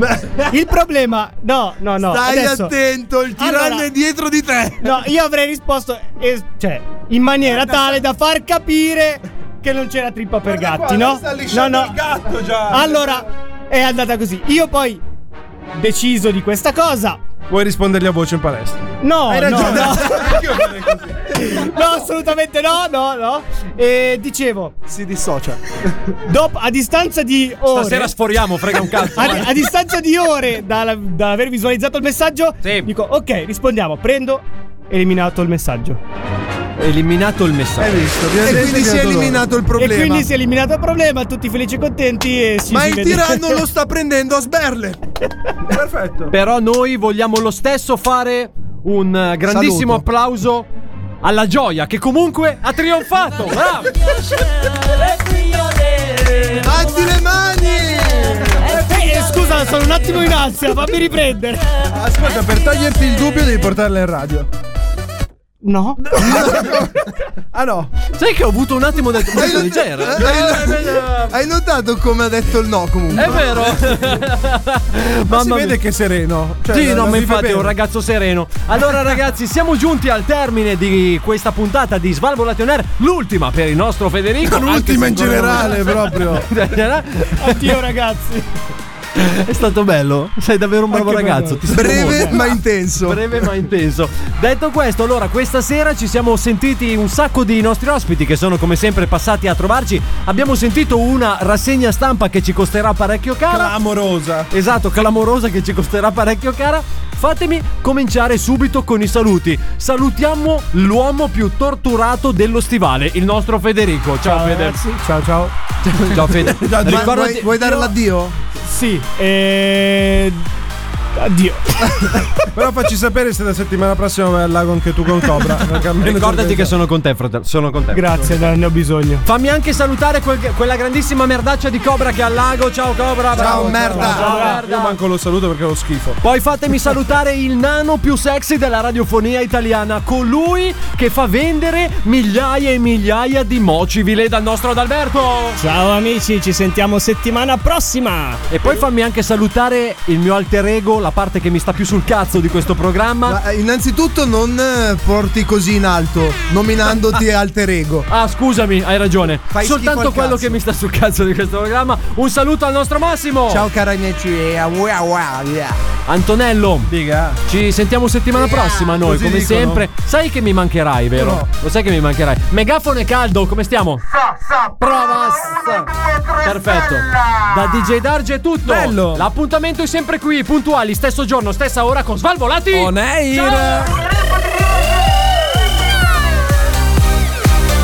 Il problema. No, no, no. Stai adesso- attento, il tiranno Allora- è dietro di te. No, io avrei risposto. eh, cioè, in maniera tale da far capire che non c'era trippa per gatti, no? No, no. gatto già. Allora, è andata così. Io poi deciso di questa cosa. Vuoi rispondergli a voce in palestra? No, Hai ragione. no, no. Anch'io farei così. No, assolutamente no, no, no. E dicevo, Si dissocia. dopo, a distanza di ore. Stasera sforiamo, frega un cazzo. a, vai. a distanza di ore da, da aver visualizzato il messaggio, Sì. dico, ok, rispondiamo. Prendo, eliminato il messaggio. Eliminato il Hai messaggio. visto? Abbiamo E detto quindi che si è era dolore. eliminato il E problema. quindi si è eliminato il problema, tutti felici e contenti. E si Ma si il vede- tiranno lo sta prendendo a sberle. Perfetto. Però noi vogliamo lo stesso fare un eh, grandissimo Saluto. applauso alla gioia che comunque ha trionfato. Bravo! Eh, Alzi le mani! Eh, eh, scusa, sono un attimo in ansia, fammi riprendere. Ascolta, per toglierti il dubbio devi portarla in radio. No. Ah no. Sai che ho avuto un attimo del Hai momento di notato- genere? hai not- Hai notato come ha detto il no comunque? È vero. Eh, Ma si Mamma vede mia. che è sereno. Cioè, Sì, no, non ma vive infatti è bene. un ragazzo sereno. Allora, ragazzi, siamo giunti al termine di questa puntata di Svalvolation Air, l'ultima per il nostro Federico. anche L'ultima se in ancora generale proprio. non- Addio, ragazzi. È stato bello. Sei davvero un bravo Anche per ragazzo. noi. Ti sento Breve molto. ma intenso. Breve ma intenso. Detto questo, allora, questa sera ci siamo sentiti un sacco di nostri ospiti che sono come sempre passati a trovarci. Abbiamo sentito una rassegna stampa che ci costerà parecchio cara. Amorosa. Esatto, clamorosa che ci costerà parecchio cara. Fatemi cominciare subito con i saluti. Salutiamo l'uomo più torturato dello stivale, il nostro Federico. Ciao, Fede. ragazzi. Ciao, ciao. Ciao Fede. Ma Ricordati- vuoi, vuoi dare l'addio? Sì, eh, Addio. Però facci sapere se la settimana prossima vai al lago anche tu con Cobra. perché almeno Ricordati ci che pensiamo. sono con te, fratello. Sono con te. Grazie, dai, ne ho bisogno. Fammi anche salutare quel- quella grandissima merdaccia di Cobra che è al lago. Ciao Cobra, bravo. Ciao, merda. Io manco lo saluto perché lo schifo. Poi fatemi salutare il nano più sexy della radiofonia italiana, colui che fa vendere migliaia e migliaia di mocivile dal nostro Adalberto. Ciao amici, ci sentiamo settimana prossima. E poi fammi anche salutare il mio alter ego, la parte che mi sta più sul cazzo di questo programma. Ma, eh, innanzitutto non eh, porti così in alto, nominandoti alter ego. Ah, scusami, hai ragione. Fai schifo Soltanto al quello cazzo. che mi sta sul cazzo di questo programma. Un saluto al nostro Massimo. Ciao cari amici, eh, wow, wow, yeah. Antonello, ci sentiamo settimana prossima noi, Così come dicono. sempre. Sai che mi mancherai, vero? Lo sai che mi mancherai. Megafono e caldo, come stiamo? Prova. Perfetto. Da DJ Darge è tutto. Bello. L'appuntamento è sempre qui, puntuali, stesso giorno, stessa ora con Svalvolati. On air. Ciao.